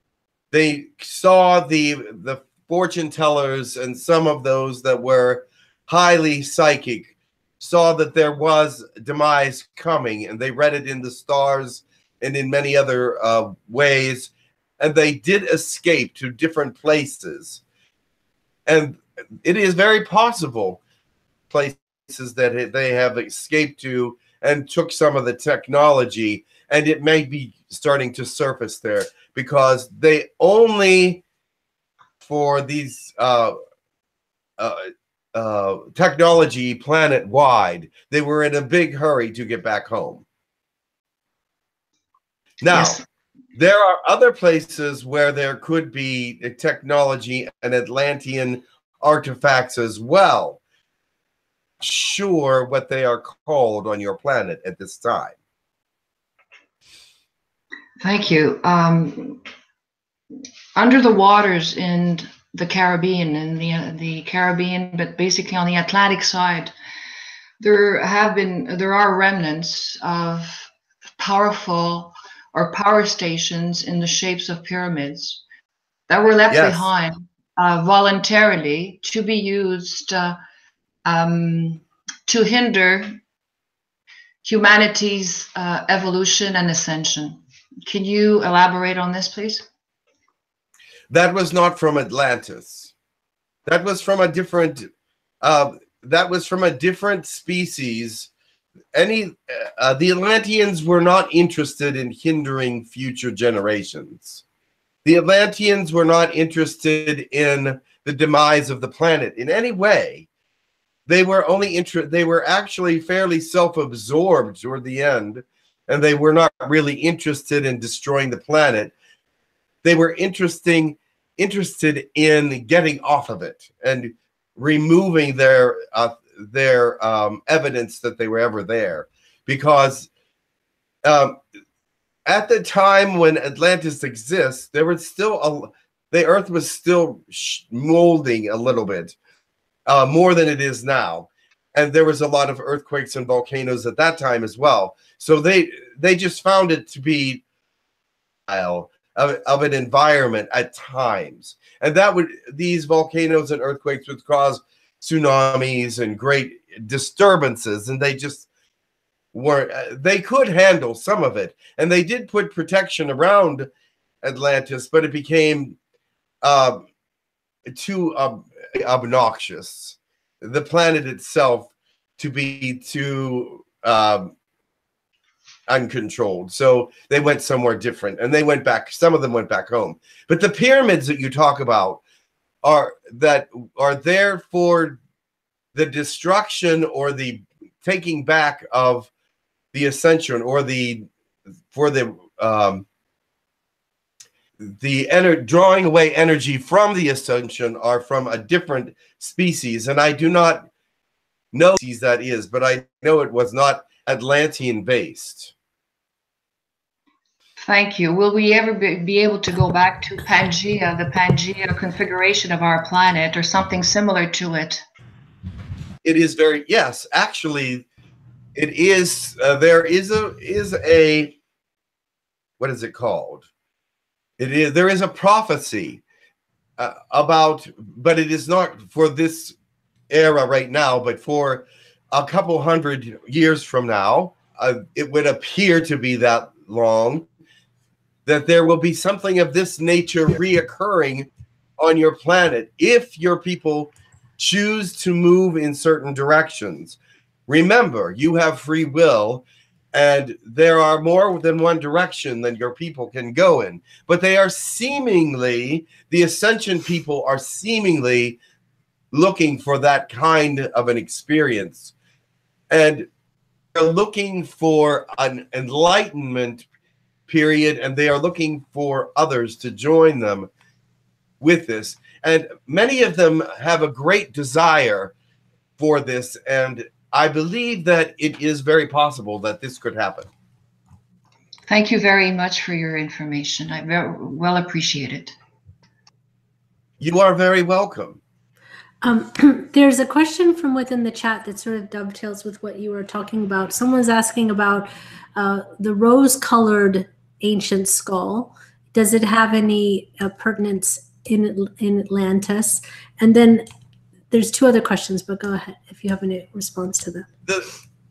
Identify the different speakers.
Speaker 1: They saw the the fortune tellers and some of those that were highly psychic saw that there was demise coming, and they read it in the stars and in many other uh, ways, and they did escape to different places, and it is very possible places that they have escaped to and took some of the technology and it may be starting to surface there because they only for these uh, uh, uh, technology planet wide they were in a big hurry to get back home now yes. there are other places where there could be technology and atlantean artifacts as well sure what they are called on your planet at this time.
Speaker 2: Thank you. Um, under the waters in the Caribbean, in the the Caribbean, but basically on the Atlantic side, there have been there are remnants of powerful or power stations in the shapes of pyramids that were left yes. behind uh, voluntarily to be used uh, um, to hinder humanity's uh, evolution and ascension. Can you elaborate on this, please?
Speaker 1: That was not from Atlantis. That was from a different. Uh, that was from a different species. Any uh, the Atlanteans were not interested in hindering future generations. The Atlanteans were not interested in the demise of the planet in any way they were only inter- they were actually fairly self-absorbed toward the end and they were not really interested in destroying the planet. They were interesting interested in getting off of it and removing their uh, their um, evidence that they were ever there. Because um, at the time when atlantis exists there was still a the earth was still molding a little bit uh, more than it is now. and there was a lot of earthquakes and volcanoes at that time as well. So they they just found it to be of, of an environment at times, and that would these volcanoes and earthquakes would cause tsunamis and great disturbances, and they just weren't. They could handle some of it, and they did put protection around Atlantis, but it became uh, too ob- obnoxious. The planet itself to be too um, uncontrolled. So they went somewhere different and they went back. Some of them went back home. But the pyramids that you talk about are that are there for the destruction or the taking back of the ascension or the for the um, the ener- drawing away energy from the ascension are from a different species and i do not know species that is but i know it was not atlantean based
Speaker 2: Thank you. Will we ever be, able to go back to Pangea, the Pangea configuration of our planet, or something similar to it?
Speaker 1: it is very yes actually it is uh, there is a is a what is it called it is there is a prophecy uh, about but it is not for this era right now but for a couple hundred years from now uh, it would appear to be that long that there will be something of this nature reoccurring on your planet if your people choose to move in certain directions. Remember, you have free will, and there are more than one direction than your people can go in. But they are seemingly, the ascension people are seemingly looking for that kind of an experience. And they're looking for an enlightenment period, and they are looking for others to join them with this and many of them have a great desire for this. And I believe that it is very possible that this could happen.
Speaker 2: Thank you very much for your information. I very well appreciate it.
Speaker 1: You are very welcome.
Speaker 3: Um, there's a question from within the chat that sort of dovetails with what you were talking about. Someone's asking about uh, the rose colored ancient skull. Does it have any uh, pertinence in in Atlantis? And then there's two other questions, but go ahead if you have any response to them.
Speaker 1: The